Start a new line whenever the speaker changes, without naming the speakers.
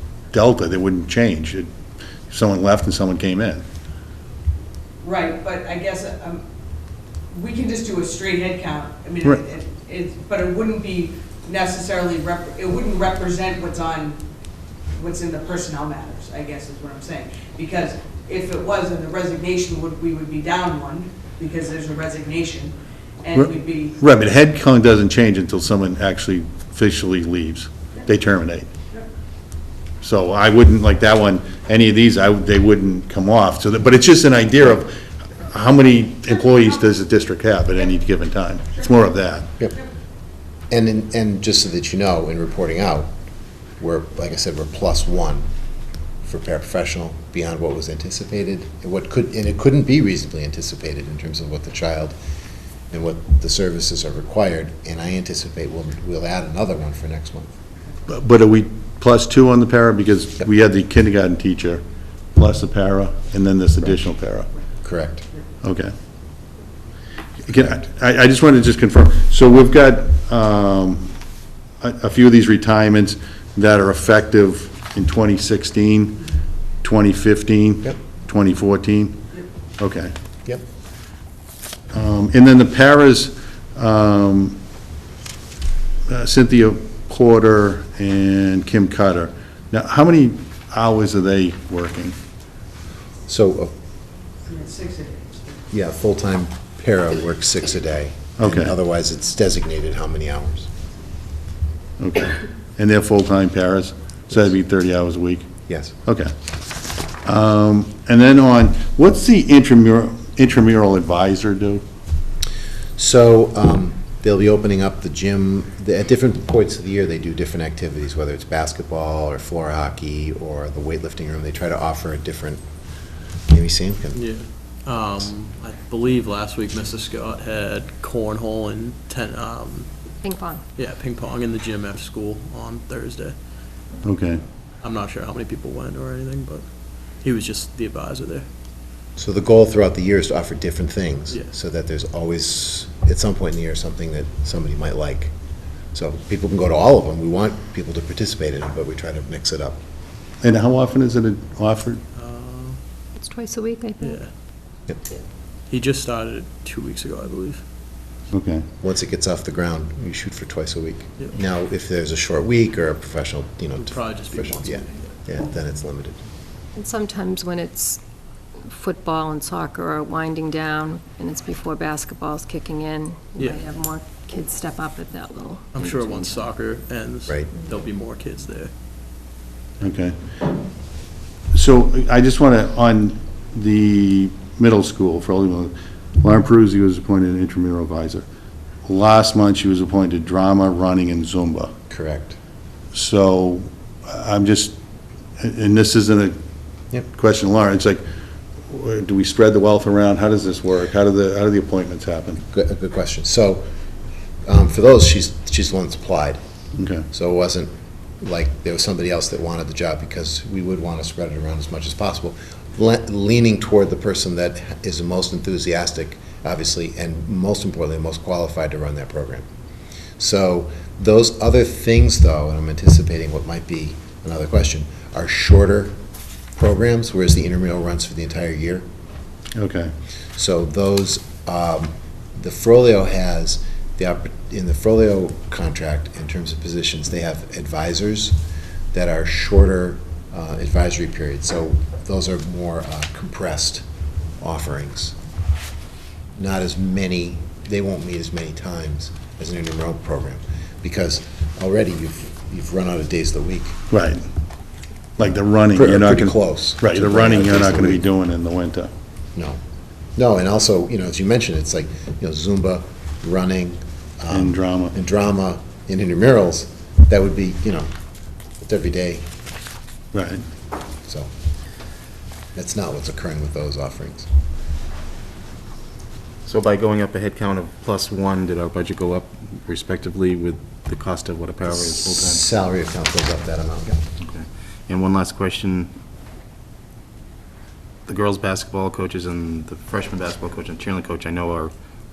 delta, there wouldn't change. It- Someone left and someone came in.
Right, but I guess, um, we can just do a straight head count. I mean,
Right.
it, it, but it wouldn't be necessarily rep, it wouldn't represent what's on, what's in the personnel matters, I guess is what I'm saying. Because if it was, then the resignation would, we would be down one, because there's a resignation, and we'd be,
Right, but head count doesn't change until someone actually officially leaves. They terminate. So I wouldn't, like that one, any of these, I, would- they wouldn't come off. So, that- but it's just an idea of how many employees does the district have at any given time? It's more of that.
And, in- and just so that you know, in reporting out, we're, like I said, we're plus one for paraprofessional beyond what was anticipated, and what could, and it couldn't be reasonably anticipated in terms of what the child and what the services are required, and I anticipate we'll, we'll add another one for next month.
But but are we plus two on the para? Because we had the kindergarten teacher, plus the para, and then this additional para.
Correct.
Okay. Again, I, I just wanted to just confirm, so we've got um, a a few of these retirements that are effective in 2016, 2015?
Yep.
2014? Okay.
Yep.
Um, And then the paras, um, uh, Cynthia Porter and Kim Cutter. Now, how many hours are they working?
So, uh,
you know, six of these.
yeah, full-time para works six a day. and
Okay.
Otherwise, it's designated how many hours.
Okay. And they're full-time paras, so that'd be 30 hours a week?
Yes.
Okay. Um, And then on, what's the intramural, intramural advisor do?
So um, they'll be opening up the gym, the- at different points of the year, they do different activities, whether it's basketball or floor hockey or the weightlifting room. They try to offer a different, maybe Sam can,
Yeah. Um, I believe last week Mr. Scott had cornhole and ten, um,
Ping pong.
yeah, ping pong in the gym after school on Thursday.
Okay.
I'm not sure how many people went or anything, but he was just the advisor there.
so the goal throughout the year is to offer different things.
Yeah.
So that there's always, at some point in the year, something that somebody might like. So people can go to all of them. We want people to participate in it, but we try to mix it up.
And how often is it offered?
Uh,
It's twice a week, I think.
yeah.
Yep.
He just started it two weeks ago, I believe.
Okay.
Once it gets off the ground, we shoot for twice a week.
Yep.
Now, if there's a short week or a professional, you know.
It'll probably just be
professional-
once a
Yeah,
week.
yeah, then it's limited.
And sometimes when it's football and soccer are winding down, and it's before basketball's kicking in, you
Yeah.
might have more kids step up at that little.
I'm sure once soccer ends,
Right.
there'll be more kids there.
Okay. So I just want to, on the middle school, for all you know, Lauren Peruzzi was appointed intramural advisor. Last month, she was appointed drama, running, and Zumba.
Correct.
So I- I'm just, and this isn't a
Yep.
question, Lauren, it's like, wh- do we spread the wealth around? How does this work? How do the, how do the appointments happen?
Good, a good question. So, um, for those, she's, she's the one that's applied.
Okay,
So it wasn't like there was somebody else that wanted the job because we would want to spread it around as much as possible. Le- Leaning toward the person that is the most enthusiastic, obviously, and most importantly, most qualified to run that program. So those other things, though, and I'm anticipating what might be another question, are shorter programs, whereas the intramural runs for the entire year.
okay,
So those, um, the Frollo has, the, oppor- in the Frollo contract, in terms of positions, they have advisors that are shorter uh, advisory periods. So those are more uh, compressed offerings. Not as many, they won't meet as many times as an intramural program, because already you've, you've run out of days of the week.
right. Like the running,
Pretty-
you're not
Pretty
going to.
close.
Right,
to
the running,
running out
you're
days
not
of the
going to be
week.
doing in the winter.
No. No, and also, you know, as you mentioned, it's like, you know, Zumba, running. um,
And drama.
And drama, and intramurals, that would be, you know, it's every day,
Right.
so. That's not what's occurring with those offerings.
So by going up a head count of plus one, did our budget go up respectively with the cost of what a power is
Salary account goes up that amount.
full-time? Okay. And one last question. The girls' basketball coaches and the freshman basketball coach and cheerleading coach, I know are,